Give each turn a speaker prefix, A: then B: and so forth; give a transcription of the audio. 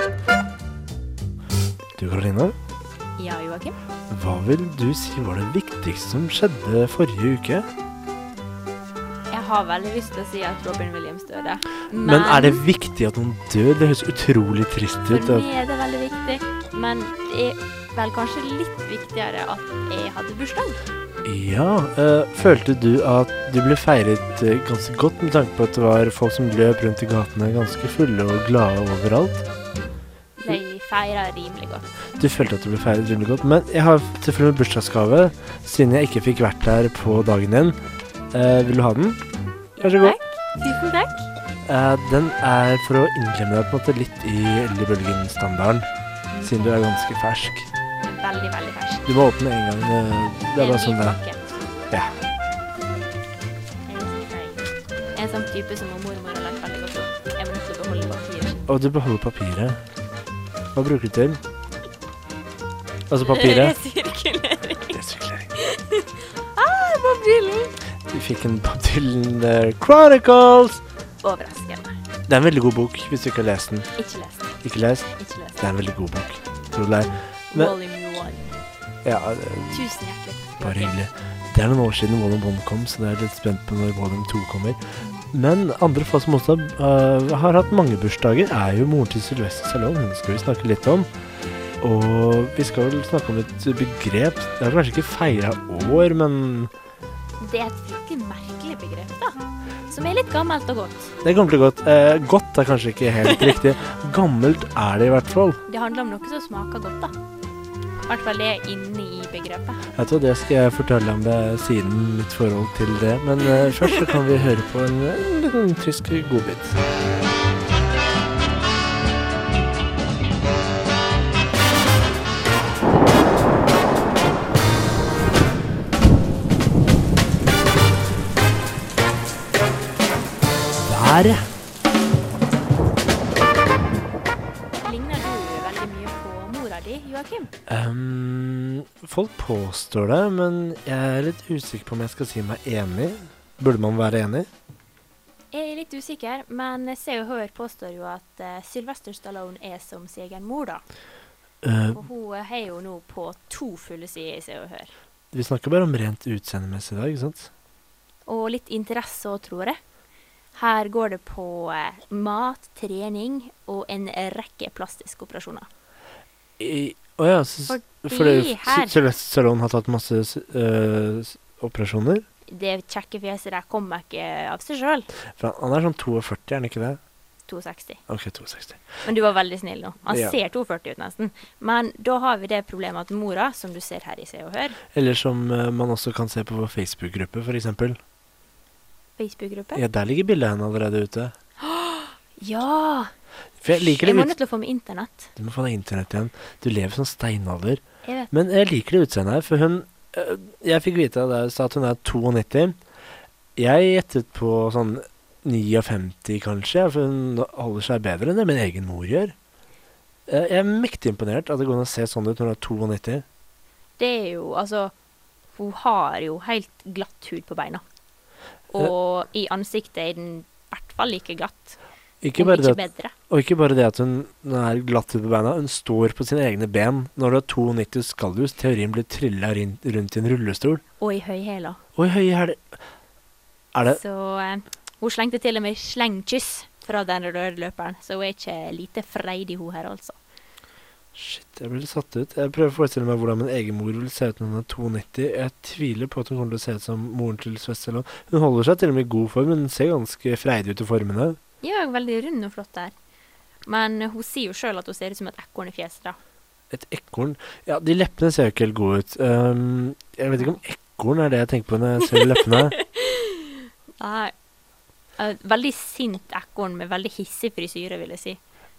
A: Du Karoline,
B: Ja, Joakim.
A: hva vil du si var det viktigste som skjedde forrige uke?
B: Jeg har veldig lyst til å si at Robin Williams døde.
A: Men, er det viktig at noen dør? Det høres utrolig trist ut.
B: For meg er det veldig viktig. Men det er vel kanskje litt viktigere at jeg hadde bursdag.
A: Ja, eh, følte du at du ble feiret eh, ganske godt med tanke på at det var folk som løp rundt i gatene ganske fulle og glade overalt?
B: De feira rimelig godt.
A: Du følte at du ble feiret rimelig godt, men jeg har selvfølgelig bursdagsgave siden jeg ikke fikk vært der på dagen din. Eh, vil du ha den? Vær så god.
B: Tusen takk.
A: Eh, den er for å innlemme deg på en måte litt i Eldrebølgen-standarden, siden du er ganske fersk.
B: Veldig, veldig fersk.
A: Du må åpne en gang. eh, Det er bare sånn det er. Ja.
B: Jeg er en sånn type som mormor har lagt veldig godt opp. Jeg må nødt til å beholde papiret.
A: Og du beholder papiret. Hva bruker du til? Altså papiret.
B: Resirkulering.
A: Resirkulering.
B: Ah, Bob Dylan.
A: Du fikk en Bob Dylan eh, Chronicles.
B: Overraskende.
A: Det er en veldig god bok hvis du ikke har lest den.
B: Ikke les den.
A: Ikke lest?
B: Ikke les
A: Det er en veldig god bok. Tror du det? er-
B: den.
A: Men-
B: Volume one.
A: Ja, det er
B: Tusen hjertelig takk.
A: bare hyggelig. Det er noen år siden Volume 1 kom, så jeg er litt spent på når Volume 2 kommer. Men andre folk som også eh, har hatt mange bursdager, er jo moren til Sylvester Stallone. Hun skal vi snakke litt om. Og vi skal vel snakke om et begrep Det er kanskje ikke feira år, men
B: Det er et fryktelig merkelig begrep, da. Som er litt gammelt og godt.
A: Det kommer til å godt. Eh, godt er kanskje ikke helt riktig. Gammelt er det i hvert fall.
B: Det handler om noe som smaker godt, da. I hvert fall det er inne i begrepet.
A: Jeg tror det skal jeg fortelle om deg siden mitt forhold til det. Men eh, først så kan vi høre på en, eh, en liten tysk godbit. Været.
B: Ligner du veldig mye på mora di, Joakim?
A: Ehm, folk påstår det, men jeg er litt usikker på om jeg skal si meg enig. Burde man være enig?
B: Jeg er litt usikker, men Se og Hør påstår jo at eh, Sylvester Stallone er som sin egen mor, da.
A: Eh,
B: Og hun eh, har jo nå på to fulle sider i Se og Hør.
A: vi snakker bare om rent utseendemessig i dag, ikke sant?
B: Og litt interesse òg, tror jeg. Her går det på eh, mat, trening og en rekke plastiske operasjoner.
A: I- Å ja, så, s-
B: Fordi
A: fordi S-
B: her-
A: Sylvester Stallone har tatt masse s- eh, s- operasjoner?
B: Det kjekke fjeset der kommer ikke av seg sjøl.
A: For han, han er sånn 42, er han ikke det?
B: 260.
A: Ok, 62.
B: Men du var veldig snill nå. Han
A: Ja.
B: ser 240 ut nesten. Men da har vi det problemet at mora, som du ser her i Se og Hør,
A: Eller som eh, man også kan se på vår Facebook-gruppe, f.eks.
B: Facebook-gruppe
A: Ja, der ligger bildet av henne allerede ute.
B: Ja!
A: For jeg liker
B: Jeg
A: det
B: må
A: ut...
B: nødt til å få med internett.
A: Du må få deg internett igjen. Du lever som steinalder.
B: Jeg vet.
A: Men jeg liker det utseendet her, for hun øh, Jeg fikk vite da jeg sa at hun er 92. Jeg gjettet på sånn 59, kanskje, for hun holder seg bedre enn det min egen mor gjør. Eh, Jeg er mektig imponert at det går an å se sånn ut når hun er 92.
B: Det er jo altså Hun har jo helt glatt hud på beina. Og i ansiktet er den i hvert fall like glatt.
A: Ikke
B: om
A: bare det, at-
B: bedre.
A: og ikke bare det at hun er glatt ut på beina, hun står på sine egne ben. Når du er 92, skal du i teorien bli trilla rin- rundt i en rullestol.
B: Og i høyhæla.
A: Oi, høye hæler Er det
B: Så eh, hun slengte til og med slengkyss fra den røde løperen, så hun er ikke lite freidig, hun her, altså.
A: Shit, jeg blir satt ut. Jeg prøver å forestille meg hvordan min egen mor vil se ut når hun er 92. Jeg tviler på at hun kommer til å se ut som moren til Svesse eller noe. Hun holder seg til og med i god form, men hun ser ganske freidig ut i formene.
B: Ja, veldig rund og flott der. Men hun sier jo sjøl at hun ser ut som et ekorn i fjeset, da.
A: Et ekorn Ja, de leppene ser jo ikke helt gode ut. Ehm, jeg vet ikke om ekorn er det jeg tenker på når jeg ser leppene.
B: Nei. Et veldig sint ekorn med veldig hissig frisyre, vil jeg si.